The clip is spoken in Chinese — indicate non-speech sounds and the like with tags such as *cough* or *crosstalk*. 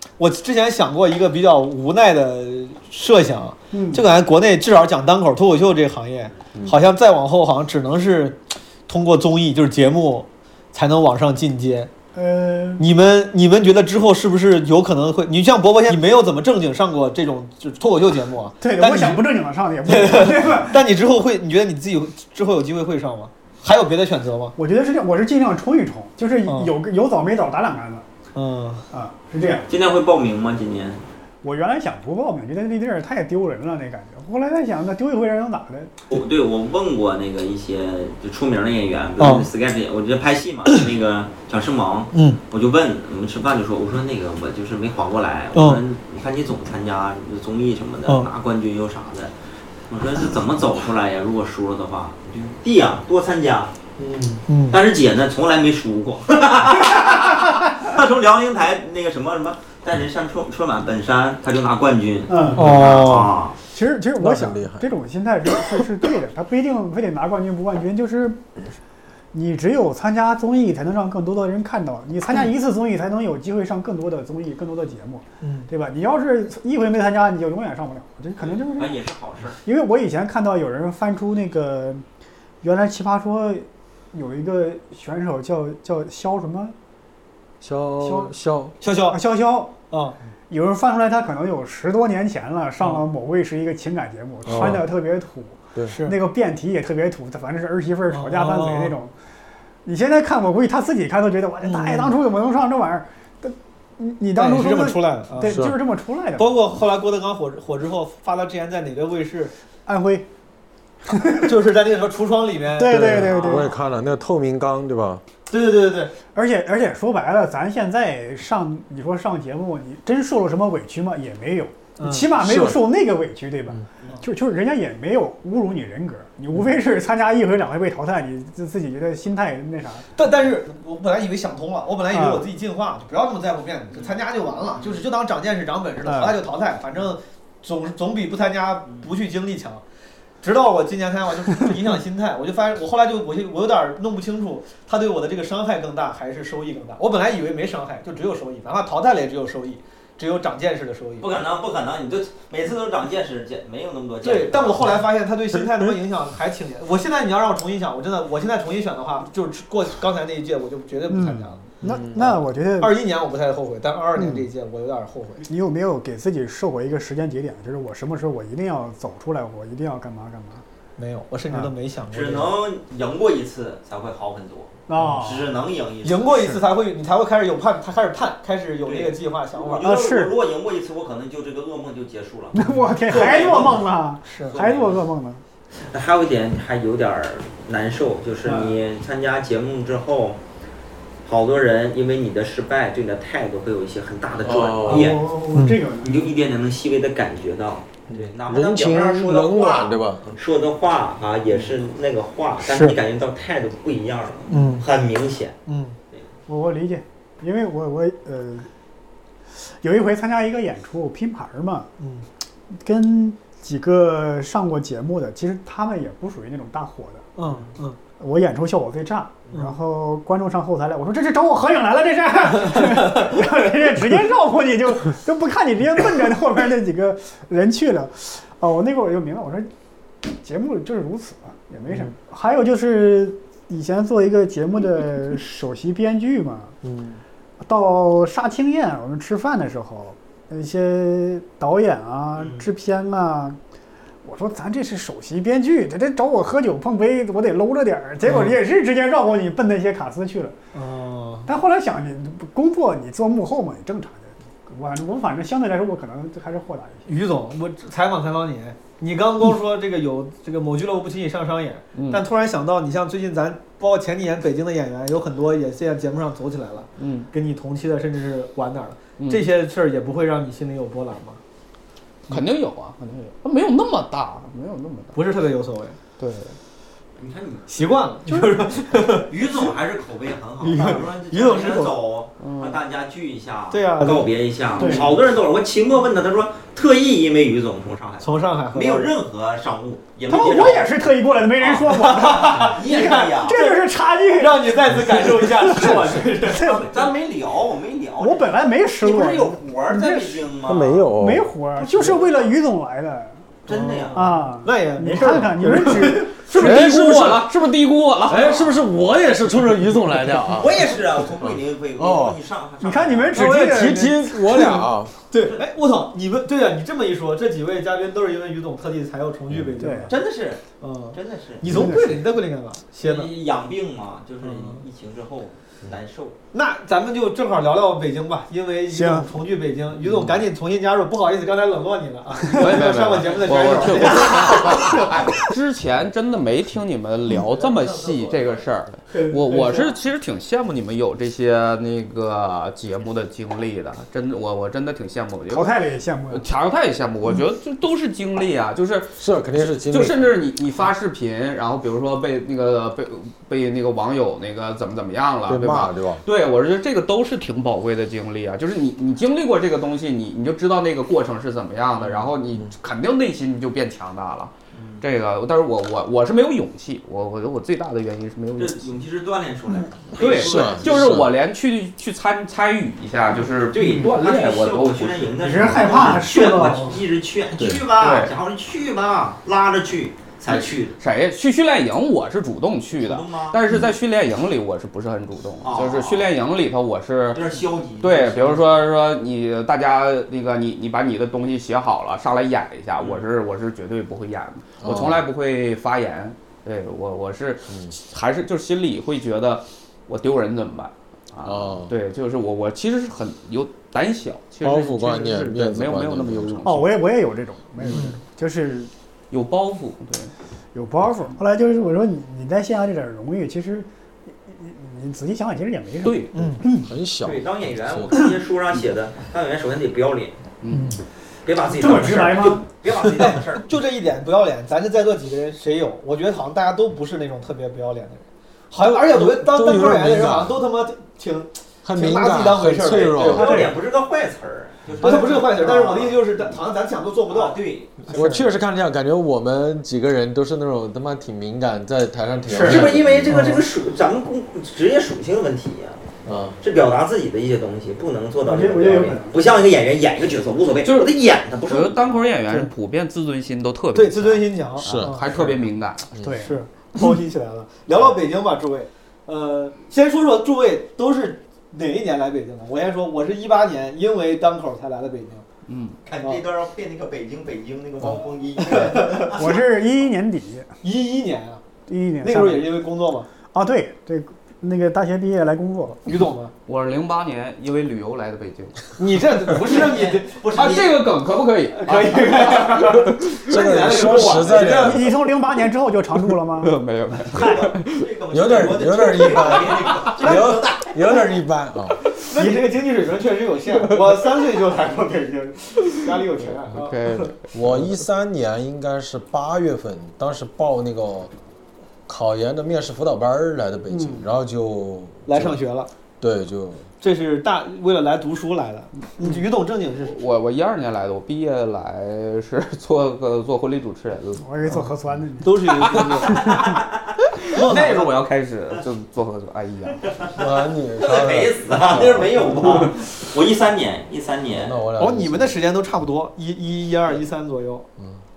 我之前想过一个比较无奈的设想，嗯，就感觉国内至少讲单口脱口秀这个行业，好像再往后好像只能是通过综艺就是节目才能往上进阶。呃，你们你们觉得之后是不是有可能会？你像伯伯现在你没有怎么正经上过这种就是脱口秀节目啊，对的，但我你想不正经的上的也不对吧？但你之后会，你觉得你自己之后有机会会上吗？还有别的选择吗？我觉得是这样，我是尽量冲一冲，就是嗯有个有早没早打两竿子嗯，啊，是这样。今年会报名吗？今年我原来想不报名，觉得那地儿太丢人了，那感觉。后来在想，那丢一回人能咋的？我对我问过那个一些就出名的演员，比哦如 sketch，、我觉得拍戏嘛，那个蒋诗萌，嗯，我就问我们吃饭就说，我说那个我就是没缓过来，嗯我说你看你总参加综艺什么的，嗯拿冠军又啥的，我说是怎么走出来呀？如果输了的话，我就弟呀、多参加，嗯，但是姐呢从来没输过， *laughs* 她从辽宁台那个什么什么带人上春春晚本山，她就拿冠军，嗯，哦，啊，其实其实那我很想厉害，这种心态是是是对的，他不一定非得拿冠军不冠军，就是你只有参加综艺才能让更多的人看到，你参加一次综艺才能有机会上更多的综艺、更多的节目，嗯，对吧？你要是一回没参加，你就永远上不了，这可能就是这哎样。也是好事儿。因为我以前看到有人翻出那个原来奇葩说有一个选手叫叫肖什么肖肖潇潇啊肖肖，啊，有人翻出来他可能有十多年前了，哦上了某卫视一个情感节目，哦穿的特别土，对是那个辩题也特别土，反正是儿媳妇儿吵架拌嘴哦那种。你现在看，我估计他自己看都觉得，我这大爷当初怎么能上这玩意儿？但你你 *laughs* 当初是说嗯这么的出来的啊。对，是就是这么出来的。包括后来郭德纲火火之后发到之前在哪个卫视，安徽，就是在那个什么橱窗里面，对对对我对也，看了那个透明钢对吧？对对对对而且而且说白了，咱现在上你说上节目，你真受了什么委屈吗？也没有，嗯你起码没有是受那个委屈，对吧嗯？就就是人家也没有侮辱你人格，你无非是参加一回两回被淘汰，你自自己觉得心态那啥。但但是我本来以为想通了，我本来以为啊嗯我自己进化，就不要那么在乎面子，就参加就完了，就是就当长见识、长本事了，啊淘汰就淘汰，反正总总比不参加、不去经历强。直到我今年参加完，就就影响心 *laughs* 态，我就发现我后来就我就我有点弄不清楚，他对我的这个伤害更大还是收益更大。我本来以为没伤害，就只有收益，哪怕淘汰了也只有收益，只有长见识的收益。不可能，不可能！你就每次都长见识，见没有那么多见识。对，但我后来发现他对心态他妈影响还挺严。我现在你要让我重新想，我真的，我现在重新选的话，就是过刚才那一届，我就绝对不参加了。那那我觉得嗯二一年我不太后悔，但二二年这一届我有点后悔。你有没有给自己设过一个时间节点？就是我什么时候我一定要走出来，我一定要干嘛干嘛没有，我甚至都没想过这个。只能赢过一次才会好很多，哦啊？只能赢一次。赢过一次才会，你才会开始有盼，他开始盼，开始有那个计划想我法。觉得啊是我如果赢过一次，我可能就这个噩梦就结束了。 *laughs* 我天，还做梦呢，是还做噩梦呢。那还有一点还有点儿难受，就是你参加节目之后，好多人因为你的失败，对你的态度会有一些很大的转变，哦，这个你就一点点能细微的感觉到。对，哪怕他人表情面上说的冷暖话对，吧？说的话啊也是那个话，但是你感觉到态度不一样了，嗯很明显。嗯我我理解，因为我我呃，有一回参加一个演出拼盘儿嘛，嗯，跟几个上过节目的，其实他们也不属于那种大火的。嗯嗯，我演出效果最差，然后观众上后台来，我说这是找我合影 *laughs* 来了，这是， *laughs* 然后人家直接绕过你就都不看你，直接奔着后边那几个人去了。哦，我那会儿我就明白，我说节目就是如此嘛，也没什么。嗯还有就是以前做一个节目的首席编剧嘛，嗯，到杀青宴我们吃饭的时候，那些导演啊、制片啊，我说咱这是首席编剧，这这找我喝酒碰杯，我得搂着点儿。结果也是直接绕过你奔那些卡司去了。哦，但后来想，你工作你做幕后嘛，也正常的。我我反正相对来说，我可能还是豁达一些。于总，我采访采访你，你刚光说这个有这个某俱乐部不轻易上商演，但突然想到，你像最近咱包括前几年北京的演员，有很多也现在节目上走起来了，嗯，跟你同期的甚至是晚点儿嗯的，这些事儿也不会让你心里有波澜吗？肯定有啊，肯定有，它没有那么大，没有那么大，不是特别有所谓，对，你看你习惯了，就是说于总还是口碑很好，说于总是口走，让嗯，大家聚一下，对呀告别一下对，好多人都有。我秦末问他，他说特意因为于总从上海，从上海回来没有任何商务，也没他妈介绍我也是特意过来的，没人说我，你也是这样，这就是差距。让你再次感受一下失落。咱没聊，我没聊。我本来没失你不落是，有活儿在北京吗？他没，哦有，没活儿，就是为了于总来的真的呀。啊。那也你没事儿看，看，有人指是不是哎低估我了？是不是低估我了？哎，是不是我也是冲着于总来 *laughs* 的啊？我也是啊，我从桂林飞过哦去，你上， *laughs* 你看你们只我记也得提提我俩啊，对，哎，我操，你们对呀、你这么一说，这几位嘉宾都是因为于总特地才要重聚北京对的。真的是，嗯，真的是。你从桂林，你在桂林干嘛？歇呢。你养病嘛，就是嗯疫情之后难受。那咱们就正好聊聊北京吧，因为于总行重聚北京，于总赶紧重新加入，不好意思，刚才冷落你了啊。没没没上过节目的我我选手听过。哎之前真的没听你们聊这么细这个事儿，我我是其实挺羡慕你们有这些那个节目的经历的，真的我我真的挺羡慕，我觉淘得。汰了也羡呃慕。强太羡慕，我觉得这都是经历啊，就是 *laughs* 是肯定是经历就，甚至你你发视频，然后比如说被那个被被那个网友那个怎么怎么样了，被对吧骂？对吧？对，我是觉得这个都是挺宝贵的经历啊，就是你你经历过这个东西，你你就知道那个过程是怎么样的，然后你肯定内心就变强大了。这个，但是我我我是没有勇气，我我我最大的原因是没有这勇气。勇气是锻炼出来的，对，是啊就是我连去去参参与一下，就是嗯就以锻嗯他炼去我效都果不训练营的你时是候，害怕我劝受到我一直劝去吧，对然后你去吧，拉着去才去的，谁去训练营，我是主动去的懂，吗？但是在训练营里我是不是很主动？啊哦就是训练营里头我是有点消极。对，比如说说你大家那个你你把你的东西写好了上来演一下，我是我是绝对不会演的，哦我哦从来不会发言，对我我是嗯还是就是心里会觉得我丢人怎么办啊哦？对，就是我我其实是很有胆小，其实包是袱其实观念是对面子没有没观有那念么有勇气哦，我也我也有这种，没有这嗯种，就是有包袱，对，有包袱。后来就是我说你你在线下这点荣誉，其实你你你仔细想想，其实也没什么。对，很小，对，当演员，我看那些书上写的，当演员首先得不要脸，嗯，别把自己这当么回直事儿，白吗？别把自己当回事 *laughs* 儿。就这一点不要脸，咱这在座几个人谁有？我觉得好像大家都不是那种特别不要脸的人，好像而且我觉得当都当有点敏演员的人感好像都他妈挺，很敏挺拿自感，己当回很事儿脆对不弱。要脸不是个坏词儿，就是啊不，他不是个坏词，但是我的意思思就是，咱好像咱想都做不到。对， *laughs* 我确实看这样，感觉我们几个人都是那种他妈挺敏感，在台上挺是是不是因为嗯这个这个属咱们工职业属性的问题呀？啊？是表达自己的一些东西，不能做到我这觉种得我觉得表有演可能不像一个演员演一个角色无所谓，就是我得演他，我不是觉得当口演员对普遍自尊心都特别对，自尊心心强是嗯还特别敏感，*laughs* 对，是剖析起来了。聊聊北京吧，诸位。呃，先说说诸位都是哪一年来北京的？我先说，我是一八年，因为单口才来的北京。嗯，看这段要配那个北京北京那个汪峰一，我是一一年底，一一年啊，一一年那个时候也上是因为工作嘛。啊，对对，那个大学毕业来工作，于总呢？我是零八年因为旅游来的北京， *laughs* 你这不是你 *laughs* 不是啊，你这个梗可不可以？可以可以，这个说实在的，你你从零八年之后就常驻了 *laughs* 吗？ *laughs* 没有没有。这个有点有点一般，啊 *laughs* 有 *laughs* 有点一般啊。那你这个经济水平确实有 *laughs* 限。我三岁就来过北京，家里有钱啊。 OK，我一三年应该是八月份，当时报那个考研的面试辅导班儿来的北京，然后就来上学了，对就这是大为了来读书来的。你于总正经是我我一二年来的，我毕业来是 *laughs* 做个做婚礼主持人的。我以为做核酸的呢。都是有一个工作。那时候我要开始就做核酸，哎呀，啊你那 *laughs* 没死啊，那是没有吧？ *laughs* 我一三年，一三年那，我俩哦，你们的时间都差不多，一一一二一三左右。嗯，